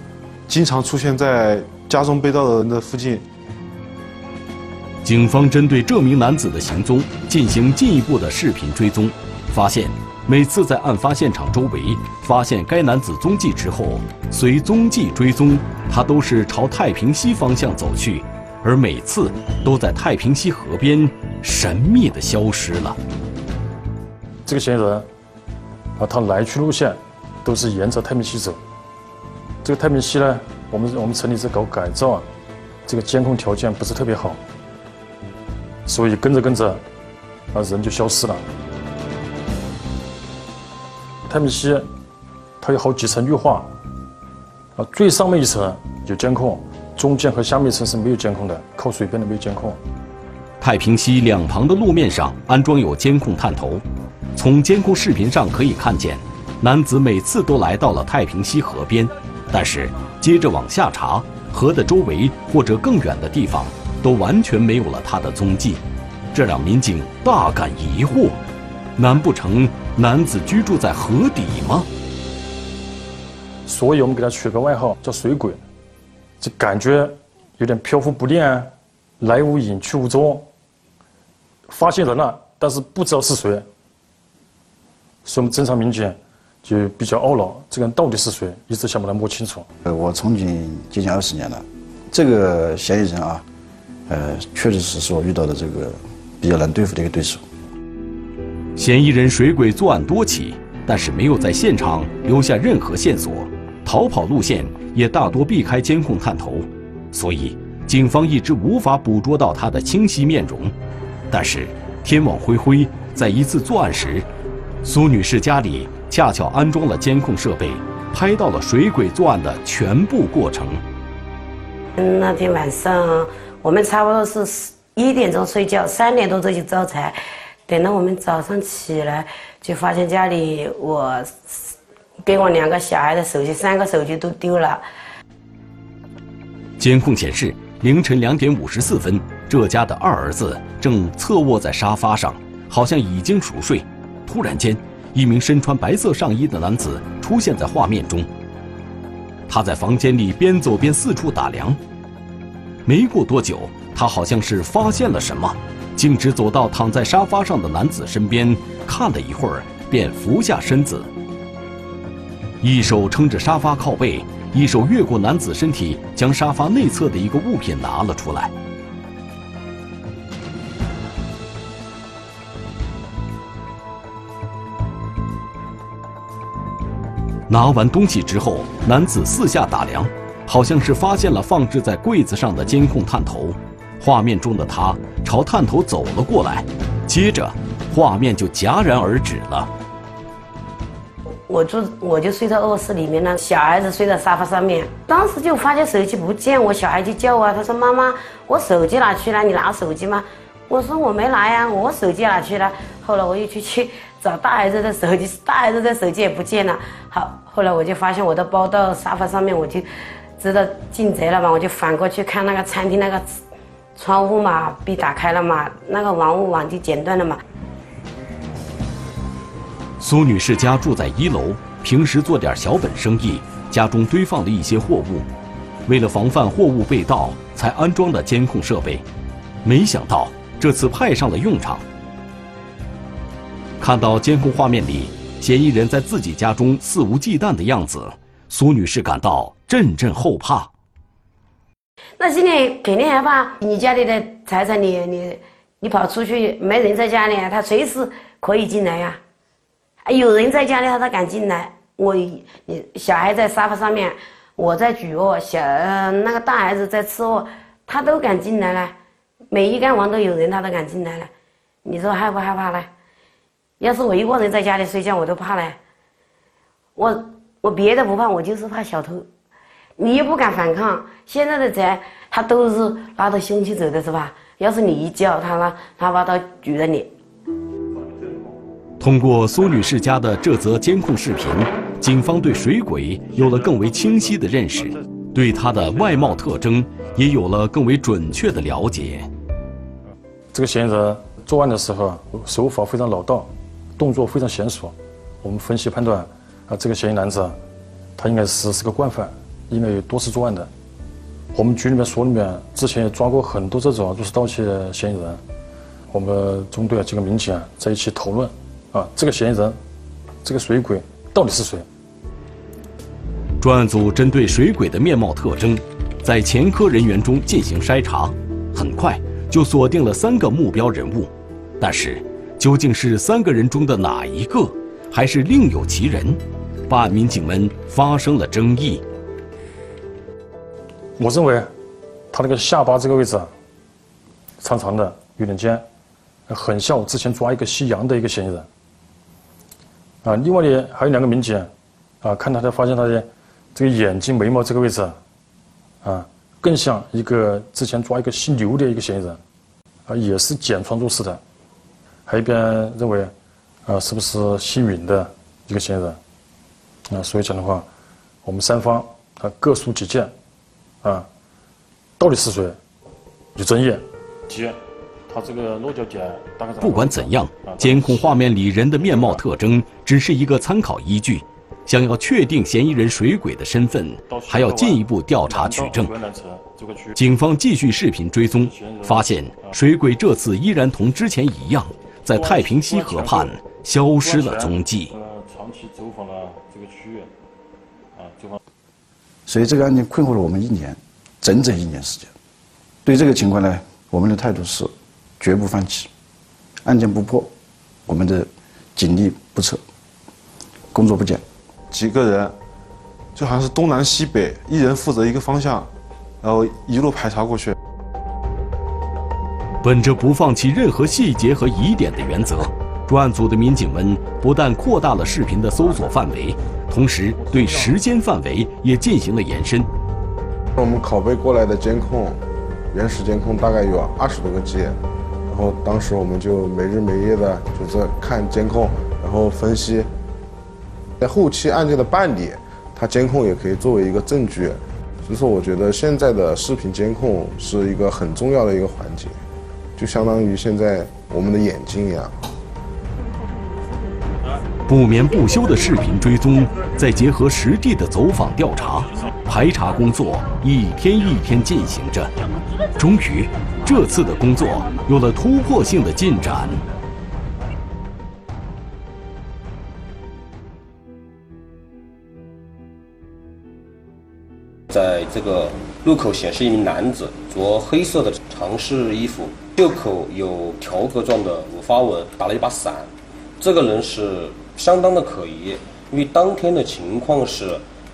经常出现在家中被盗的人的附近。警方针对这名男子的行踪进行进一步的视频追踪，发现。每次在案发现场周围发现该男子踪迹之后，随踪迹追踪，他都是朝太平溪方向走去，而每次都在太平溪河边神秘的消失了。这个嫌疑人啊，他来去路线都是沿着太平溪走。这个太平溪呢，我们我们城里在搞改造啊，这个监控条件不是特别好，所以跟着跟着啊，人就消失了。太平溪，它有好几层绿化，啊，最上面一层有监控，中间和下面一层是没有监控的，靠水边的没有监控。太平溪两旁的路面上安装有监控探头，从监控视频上可以看见，男子每次都来到了太平溪河边，但是接着往下查，河的周围或者更远的地方都完全没有了他的踪迹，这让民警大感疑惑，难不成？男子居住在河底吗？所以我们给他取个外号叫“水鬼”，这感觉有点飘忽不定，来无影去无踪。发现人了，但是不知道是谁，所以我们侦查民警就比较懊恼：这个人到底是谁？一直想把他摸清楚。呃，我从警接近二十年了，这个嫌疑人啊，呃，确实是是我遇到的这个比较难对付的一个对手。嫌疑人水鬼作案多起，但是没有在现场留下任何线索，逃跑路线也大多避开监控探头，所以警方一直无法捕捉到他的清晰面容。但是天网恢恢，在一次作案时，苏女士家里恰巧安装了监控设备，拍到了水鬼作案的全部过程。那天晚上我们差不多是一点钟睡觉，三点多钟就招财。等到我们早上起来，就发现家里我给我两个小孩的手机，三个手机都丢了。监控显示，凌晨两点五十四分，这家的二儿子正侧卧在沙发上，好像已经熟睡。突然间，一名身穿白色上衣的男子出现在画面中。他在房间里边走边四处打量。没过多久，他好像是发现了什么，径直走到躺在沙发上的男子身边，看了一会儿，便俯下身子，一手撑着沙发靠背，一手越过男子身体，将沙发内侧的一个物品拿了出来。拿完东西之后，男子四下打量，好像是发现了放置在柜子上的监控探头。画面中的他朝探头走了过来，接着画面就戛然而止了。我住我就睡在卧室里面呢，小孩子睡在沙发上面。当时就发现手机不见，我小孩就叫啊，他说：“妈妈，我手机哪去了？你拿手机吗？”我说：“我没拿呀，我手机哪去了？”后来我又去去找大儿子的手机，大儿子的手机也不见了。好，后来我就发现我的包到沙发上面，我就知道进贼了嘛，我就反过去看那个餐厅那个窗户嘛，被打开了嘛，那个网物网就剪断了嘛。苏女士家住在一楼，平时做点小本生意，家中堆放了一些货物。为了防范货物被盗，才安装了监控设备。没想到这次派上了用场。看到监控画面里嫌疑人在自己家中肆无忌惮的样子，苏女士感到阵阵后怕。那心里肯定害怕，你家里的财产，你你你跑出去，没人在家里，他随时可以进来呀。有人在家里，他才敢进来。我你小孩在沙发上面，我在主卧，小那个大孩子在次卧，他都敢进来了。每一间房都有人，他都敢进来了。你说害不害怕呢？要是我一个人在家里睡觉，我都怕嘞。我我别的不怕，我就是怕小偷。你又不敢反抗，现在的贼他都是拿着凶器走的是吧？要是你一叫他呢，他把刀举着你。通过苏女士家的这则监控视频，警方对水鬼有了更为清晰的认识，对他的外貌特征也有了更为准确的了解。这个嫌疑人作案的时候手法非常老道，动作非常娴熟。我们分析判断，啊，这个嫌疑男子，他应该是是个惯犯，应该有多次作案的。我们局里面所里面之前也抓过很多这种入室盗窃嫌疑人，我们中队啊几个民警啊在一起讨论。啊，这个嫌疑人，这个水鬼到底是谁？专案组针对水鬼的面貌特征，在前科人员中进行筛查，很快就锁定了三个目标人物。但是，究竟是三个人中的哪一个，还是另有其人？办案民警们发生了争议。我认为，他那个下巴这个位置，长长的，有点尖，很像我之前抓一个吸羊的一个嫌疑人。啊，另外呢，还有两个民警，啊，看他的发现他的这个眼睛、眉毛这个位置，啊，更像一个之前抓一个姓刘的一个嫌疑人，啊，也是剪窗入室的。还有一边认为，啊，是不是姓允的一个嫌疑人？啊，所以讲的话，我们三方啊各抒己见，啊，到底是谁有争议？几？他这个落脚点大概不管怎样，监控画面里人的面貌特征只是一个参考依据。想要确定嫌疑人水鬼的身份，还要进一步调查取证。警方继续视频追踪，发现水鬼这次依然同之前一样，在太平溪河畔消失了踪迹。长期走访了这个区域，啊，走访。所以这个案件困惑了我们一年，整整一年时间。对这个情况呢，我们的态度是。绝不放弃，案件不破，我们的警力不撤，工作不减。几个人，就好像是东南西北，一人负责一个方向，然后一路排查过去。本着不放弃任何细节和疑点的原则，专案组的民警们不但扩大了视频的搜索范围，同时对时间范围也进行了延伸。我们拷贝过来的监控，原始监控大概有二十多个 G。然后当时我们就没日没夜的就在看监控，然后分析，在后期案件的办理，它监控也可以作为一个证据。所以说，我觉得现在的视频监控是一个很重要的一个环节，就相当于现在我们的眼睛一样。不眠不休的视频追踪，再结合实地的走访调查，排查工作一天一天进行着，终于。这次的工作有了突破性的进展。在这个路口显示一名男子，着黑色的长式衣服，袖口有条格状的五花纹，打了一把伞。这个人是相当的可疑，因为当天的情况是，